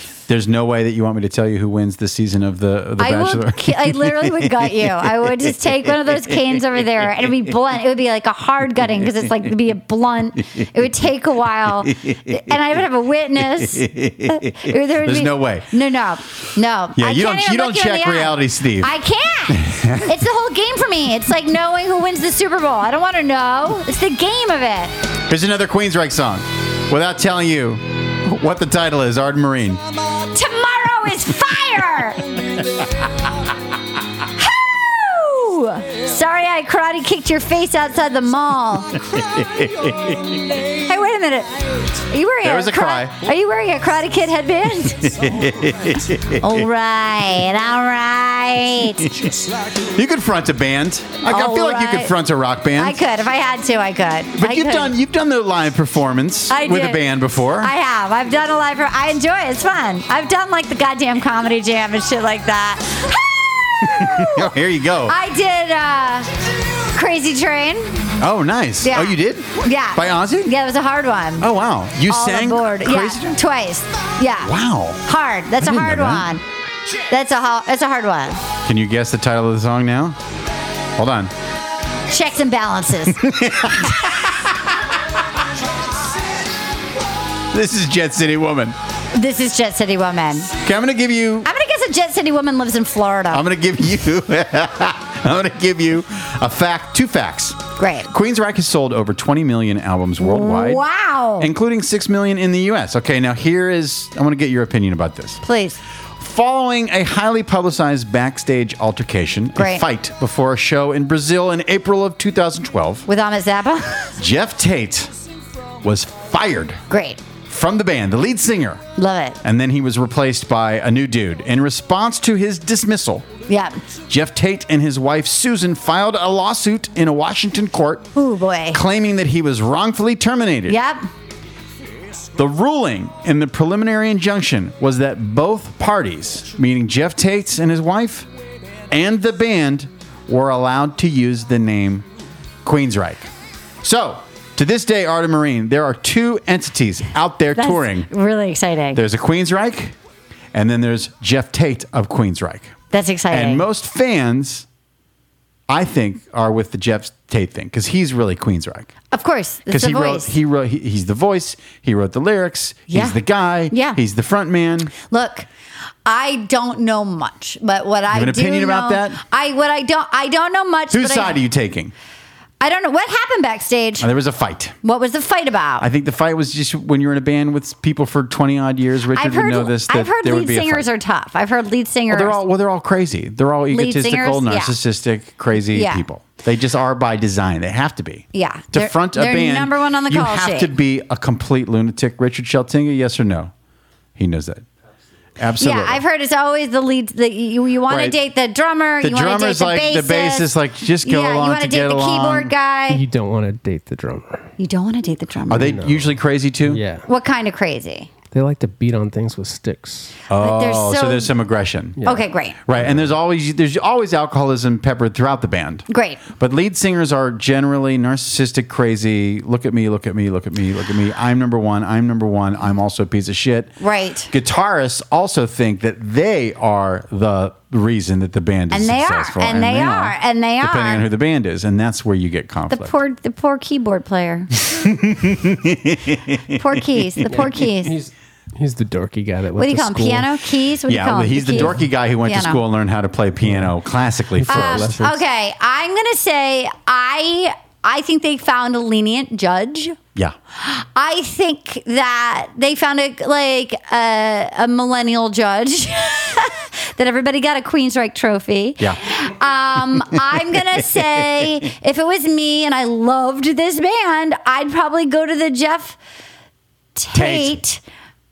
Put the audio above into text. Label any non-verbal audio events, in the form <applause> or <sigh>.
There's no way that you want me to tell you who wins this season of the of the I Bachelor. <laughs> would, ki- I literally would gut you. I would just take one of those canes over there, and it'd be blunt. It would be like a hard gutting because it's like it'd be a blunt. It would take a while, and I would have a witness. There's no way. No, no, no. Yeah, I you don't- can't even you look don't in check the eye. reality, Steve. I can't. it's the whole game for me. It's like knowing who wins the Super Bowl. I don't want to know. It's the game of it. Here's another Queensryche song, without telling you what the title is. Arden Marine. Tomorrow is fire. Hoo! Sorry, I karate kicked your face outside the mall. <laughs> Hey, wait a minute. Are you wearing There was a kara- cry. Are you wearing a Karate Kid <laughs> headband? all right, all right. You could front a band. I, I All feel like you could right. front a rock band. I could, if I had to, I could. But I you've could. done you've done the live performance I with a did. band before. I have. I've done a live. I enjoy it. It's fun. I've done like the goddamn comedy jam and shit <laughs> like that. <laughs> oh, here you go. I did uh, Crazy Train. oh, nice. Yeah. Oh, you did? Yeah. By Ozzy? Yeah, it was a hard one. Oh, wow. You All sang aboard. Crazy Yeah, twice. Yeah. Wow. Hard. That's I a didn't hard know that. one. That's a ho- that's a hard one. Can you guess the title of the song now? Hold on. Checks and balances. This is Jet City Woman. this is Jet City Woman. Okay, I'm gonna give you I'm gonna guess a Jet City Woman lives in Florida. I'm gonna give you <laughs> I'm gonna give you a fact two facts. Great. Queensryche has sold over 20 million albums worldwide. Wow. Including 6 million in the US. Okay, now here is I want to get your opinion about this. Please. Following a highly publicized backstage altercation, a Great. fight before a show in Brazil in April of 2012, With Ahmet Zappa. Jeff Tate was fired <laughs> Great. from the band, the lead singer, Love it. and then he was replaced by a new dude. In response to his dismissal, Yeah. Jeff Tate and his wife Susan filed a lawsuit in a Washington court Ooh boy. claiming that he was wrongfully terminated. Yep. The ruling in the preliminary injunction was that both parties, meaning Jeff Tate and his wife and the band, were allowed to use the name Queensryche. So, to this day, Art of Marine, there are two entities out there That's touring. Really exciting. There's a Queensryche, and then there's Jeff Tate of Queensryche. That's exciting. And most fans, I think, are with the Jeff Tate thing because he's really Queensryche of course. It's because the he wrote voice. he wrote he, he's the voice he wrote the lyrics Yeah. he's the guy Yeah. he's the front man Look, I don't know much, but what I have an do opinion about know- that? I what I don't I don't know much. whose but side I, are you taking I don't know what happened backstage. Uh, there was a fight What was the fight about? I think the fight was just when you're in a band with people for 20 odd years Richard I've heard. would know this that I've heard there would lead be a singers fight. are tough. I've heard lead singers. well, they're all well they're all crazy they're all Lead egotistical singers? Yeah. narcissistic crazy Yeah. people they just are by design they have to be Yeah. to They're- front a they're band number one on the you call have sheet. to be a complete lunatic Richard Sheltinga yes or no he knows that yeah, absolutely I've heard it's always the lead. The, you you want Right. to date the drummer. The you want to date drummer's the like bassist. the bassist, like just go yeah, along you want to to date get the along. keyboard guy. You don't want to date the drummer. You don't want to date the drummer. Are they usually crazy too? Yeah. What kind of crazy? They like to beat on things with sticks. Like, they're Oh, so, there's some aggression. Okay, great. Right, and there's always there's always alcoholism peppered throughout the band. Great. But lead singers are generally narcissistic, crazy. Look at me, look at me, look at me, look at me. I'm number one. I'm number one. I'm also a piece of shit. Right. Guitarists also think that they are the reason that the band is And they are, successful, and they are, and they depending are. on who the band is, and that's where you get The conflict. poor, the poor keyboard <laughs> player. poor keys. The poor keys. He's he's the dorky guy that went What do you to call him? school. Piano keys. What do you yeah, call well, him? he's the, keys? dorky guy who went to Piano. Uh, school and learned how to play piano classically first. Um, lessons. Okay, I'm gonna say I. I think they found a lenient judge. yeah, I think that they found a like a, a millennial judge <laughs> that everybody got a Queensryche trophy. yeah. Um, <laughs> I'm gonna say if it was me and I loved this band, I'd probably go to the Jeff Tate, Tate.